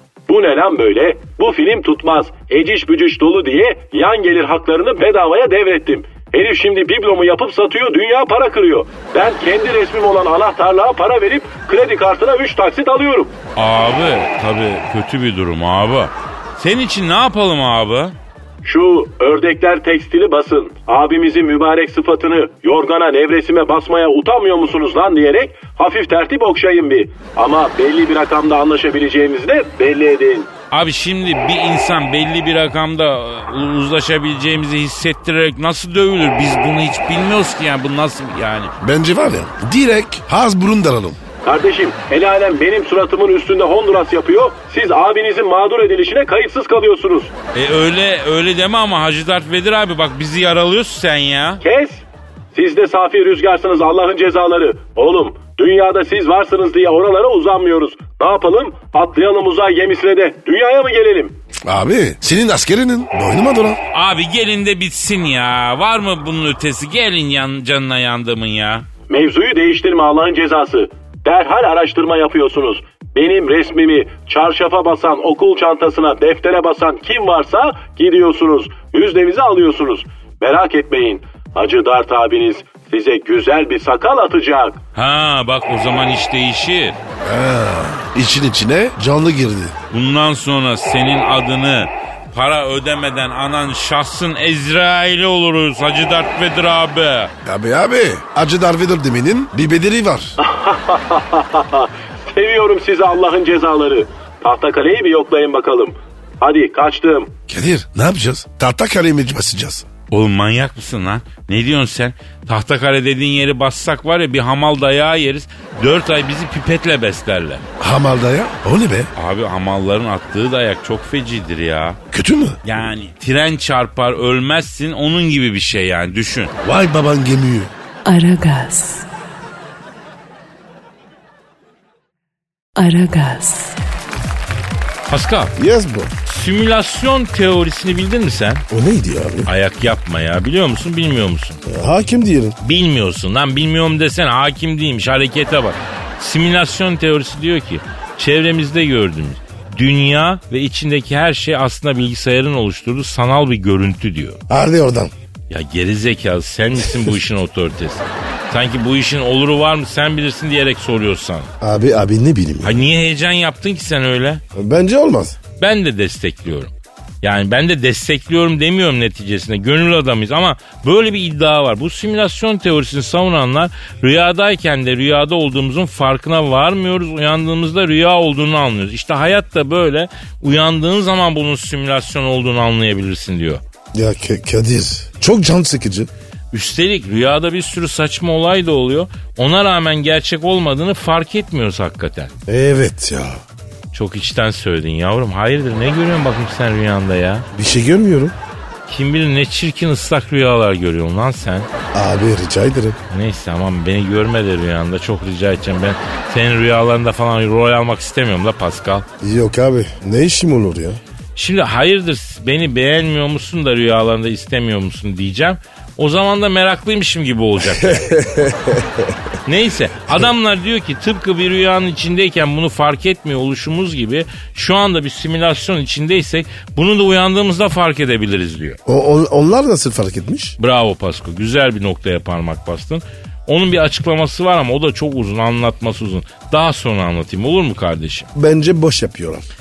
Bu ne lan böyle? Bu film tutmaz. Eciş bücüş dolu diye yan gelir haklarını bedavaya devrettim. Herif şimdi biblomu yapıp satıyor, dünya para kırıyor. Ben kendi resmim olan anahtarlığa para verip kredi kartına 3 taksit alıyorum. Abi tabii kötü bir durum abi. Senin için ne yapalım abi? Şu ördekler tekstili basın. Abimizin mübarek sıfatını yorgana nevresime basmaya utanmıyor musunuz lan diyerek hafif tertip okşayın bir. Ama belli bir rakamda anlaşabileceğimizi de belli edin. Abi şimdi bir insan belli bir rakamda e, uzlaşabileceğimizi hissettirerek nasıl dövülür? Biz bunu hiç bilmiyoruz ki yani bu nasıl yani. Bence var ya direkt ağız burun dalalım. Kardeşim el alem benim suratımın üstünde Honduras yapıyor. Siz abinizin mağdur edilişine kayıtsız kalıyorsunuz. E öyle öyle deme ama Hacı Dert Vedir abi bak bizi yaralıyorsun sen ya. Kes! Siz de safi rüzgarsınız Allah'ın cezaları. Oğlum dünyada siz varsınız diye oralara uzanmıyoruz. Ne yapalım? Atlayalım uzay gemisine de dünyaya mı gelelim? Abi senin askerinin boynuma dolan. Abi gelin de bitsin ya. Var mı bunun ötesi? Gelin yan, canına yandımın ya. Mevzuyu değiştirme Allah'ın cezası. Derhal araştırma yapıyorsunuz. Benim resmimi çarşafa basan, okul çantasına, deftere basan kim varsa gidiyorsunuz. Yüzdenizi alıyorsunuz. Merak etmeyin. Hacı Dart abiniz size güzel bir sakal atacak. Ha bak o zaman iş değişir. İçin içine canlı girdi. Bundan sonra senin adını para ödemeden anan şahsın Ezrail'i oluruz Hacı Dert Vedir abi. Abi abi Hacı Darvedir demenin bir bedeli var. Seviyorum sizi Allah'ın cezaları. Tahtakaleyi bir yoklayın bakalım. Hadi kaçtım. Kadir ne yapacağız? Tahta kaleye mi basacağız? Oğlum manyak mısın lan? Ne diyorsun sen? Tahtakale dediğin yeri bassak var ya bir hamal dayağı yeriz. Dört ay bizi pipetle beslerler. Hamalda ya. O ne be? Abi hamalların attığı dayak çok fecidir ya. Kötü mü? Yani tren çarpar ölmezsin onun gibi bir şey yani düşün. Vay baban gemiyi. Aragaz. Aragaz. Pascal Yes bro. simülasyon teorisini bildin mi sen? O neydi abi? Ayak yapma ya biliyor musun bilmiyor musun? Hakim diyelim. Bilmiyorsun lan bilmiyorum desen hakim değilmiş harekete bak. Simülasyon teorisi diyor ki çevremizde gördüğümüz dünya ve içindeki her şey aslında bilgisayarın oluşturduğu sanal bir görüntü diyor. Harbi oradan. Ya gerizekalı sen misin bu işin otoritesi? Sanki bu işin oluru var mı sen bilirsin diyerek soruyorsan. Abi abi ne bileyim. Ha niye heyecan yaptın ki sen öyle? Bence olmaz. Ben de destekliyorum. Yani ben de destekliyorum demiyorum neticesinde. Gönül adamıyız ama böyle bir iddia var. Bu simülasyon teorisini savunanlar rüyadayken de rüyada olduğumuzun farkına varmıyoruz. Uyandığımızda rüya olduğunu anlıyoruz. İşte hayat da böyle uyandığın zaman bunun simülasyon olduğunu anlayabilirsin diyor. Ya K- Kadir çok can sıkıcı. Üstelik rüyada bir sürü saçma olay da oluyor. Ona rağmen gerçek olmadığını fark etmiyoruz hakikaten. Evet ya. Çok içten söyledin yavrum. Hayırdır ne görüyorsun bakayım sen rüyanda ya? Bir şey görmüyorum. Kim bilir ne çirkin ıslak rüyalar görüyorsun lan sen. Abi rica ederim. Neyse aman beni görme de rüyanda çok rica edeceğim. Ben senin rüyalarında falan rol almak istemiyorum la Pascal. Yok abi ne işim olur ya? Şimdi hayırdır beni beğenmiyor musun da rüyalarında istemiyor musun diyeceğim. O zaman da meraklıymışım gibi olacak. Neyse adamlar diyor ki tıpkı bir rüyanın içindeyken bunu fark etmiyor oluşumuz gibi şu anda bir simülasyon içindeysek bunu da uyandığımızda fark edebiliriz diyor. O, on- onlar nasıl fark etmiş? Bravo Pasko. Güzel bir noktaya parmak bastın. Onun bir açıklaması var ama o da çok uzun anlatması uzun. Daha sonra anlatayım olur mu kardeşim? Bence boş yapıyorlar.